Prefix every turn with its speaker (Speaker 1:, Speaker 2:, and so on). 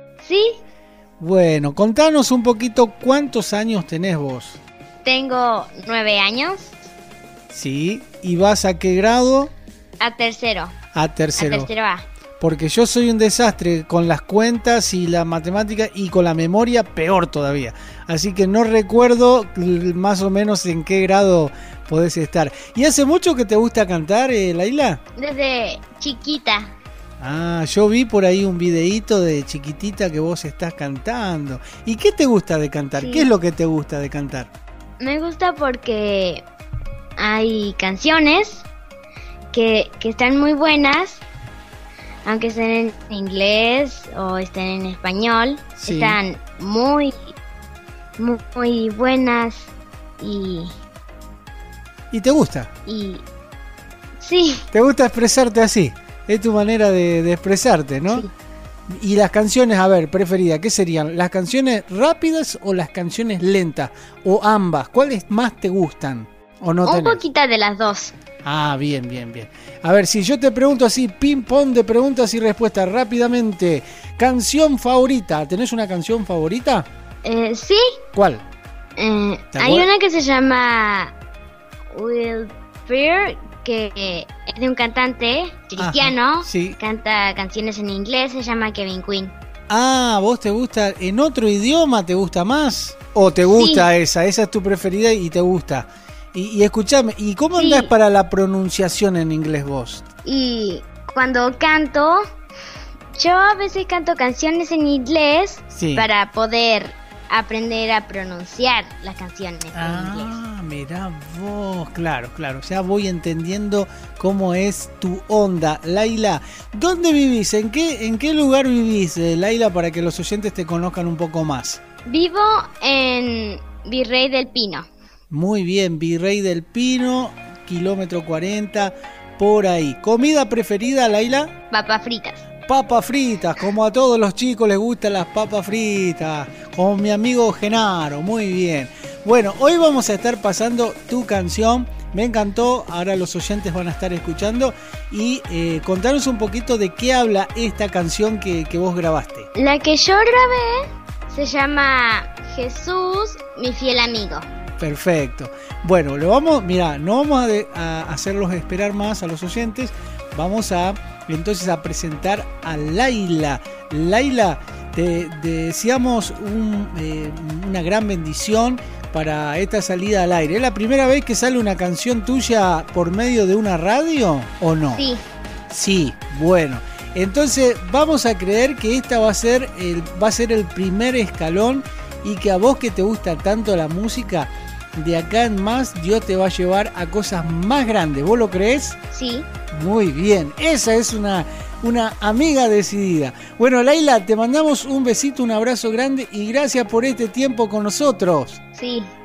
Speaker 1: Sí.
Speaker 2: Bueno, contanos un poquito cuántos años tenés vos.
Speaker 1: Tengo nueve años.
Speaker 2: Sí, ¿y vas a qué grado?
Speaker 1: A tercero.
Speaker 2: A tercero.
Speaker 1: A tercero A.
Speaker 2: Porque yo soy un desastre con las cuentas y la matemática y con la memoria peor todavía. Así que no recuerdo más o menos en qué grado podés estar. ¿Y hace mucho que te gusta cantar, eh, Laila?
Speaker 1: Desde chiquita.
Speaker 2: Ah, yo vi por ahí un videíto de chiquitita que vos estás cantando. ¿Y qué te gusta de cantar? ¿Qué es lo que te gusta de cantar?
Speaker 1: Me gusta porque hay canciones que, que están muy buenas aunque estén en inglés o estén en español, están muy, muy, buenas y...
Speaker 2: ¿Y te gusta?
Speaker 1: Y... Sí.
Speaker 2: ¿Te gusta expresarte así? Es tu manera de, expresarte, ¿no? Sí. Y las canciones, a ver, preferida, ¿qué serían? ¿Las canciones rápidas o las canciones lentas? ¿O ambas? ¿Cuáles más te gustan? ¿O no
Speaker 1: Un poquito de las dos.
Speaker 2: Ah, bien, bien, bien. A ver, si yo te pregunto así, ping pong de preguntas y respuestas rápidamente. Canción favorita, ¿tenés una canción favorita?
Speaker 1: Eh, sí.
Speaker 2: ¿Cuál?
Speaker 1: Eh, hay una que se llama Will Fear, que es de un cantante cristiano. sí. Canta canciones en inglés, se llama Kevin Quinn.
Speaker 2: Ah, ¿vos te gusta en otro idioma? ¿Te gusta más? ¿O te gusta esa? Esa es tu preferida y te gusta. Y, escúchame, ¿y cómo andás para la pronunciación en inglés vos?
Speaker 1: Y cuando canto, yo a veces canto canciones en inglés para poder aprender a pronunciar las canciones en
Speaker 2: ah,
Speaker 1: inglés.
Speaker 2: Ah, mira vos, claro, claro. Ya voy entendiendo cómo es tu onda. Laila, ¿dónde vivís? ¿En qué, en qué lugar vivís, eh, Laila, para que los oyentes te conozcan un poco más?
Speaker 1: Vivo en Virrey del Pino.
Speaker 2: Muy bien, Virrey del Pino, kilómetro 40, por ahí. ¿Comida preferida, Laila?
Speaker 1: Papas fritas.
Speaker 2: Papas fritas, como a todos los chicos les gustan las papas fritas, como mi amigo Genaro, muy bien. Bueno, hoy vamos a estar pasando tu canción, me encantó, ahora los oyentes van a estar escuchando y eh, contanos un poquito de qué habla esta canción que, que vos grabaste.
Speaker 1: La que yo grabé se llama Jesús, mi fiel amigo.
Speaker 2: Perfecto. Bueno, lo vamos, mira, no vamos a, hacerlos esperar más a los oyentes. Vamos a entonces a presentar a Laila. Laila, te, deseamos eh, una gran bendición para esta salida al aire. ¿Es la primera vez que sale una canción tuya por medio de una radio o no?
Speaker 1: Sí.
Speaker 2: Sí, bueno. Entonces vamos a creer que esta va a ser el, va a ser el primer escalón y que a vos que te gusta tanto la música, de acá en más Dios te va a llevar a cosas más grandes. ¿Vos lo crees?
Speaker 1: Sí.
Speaker 2: Muy bien, esa es una, una amiga decidida. Bueno, Laila, te mandamos un besito, un abrazo grande y gracias por este tiempo con nosotros.
Speaker 1: Sí.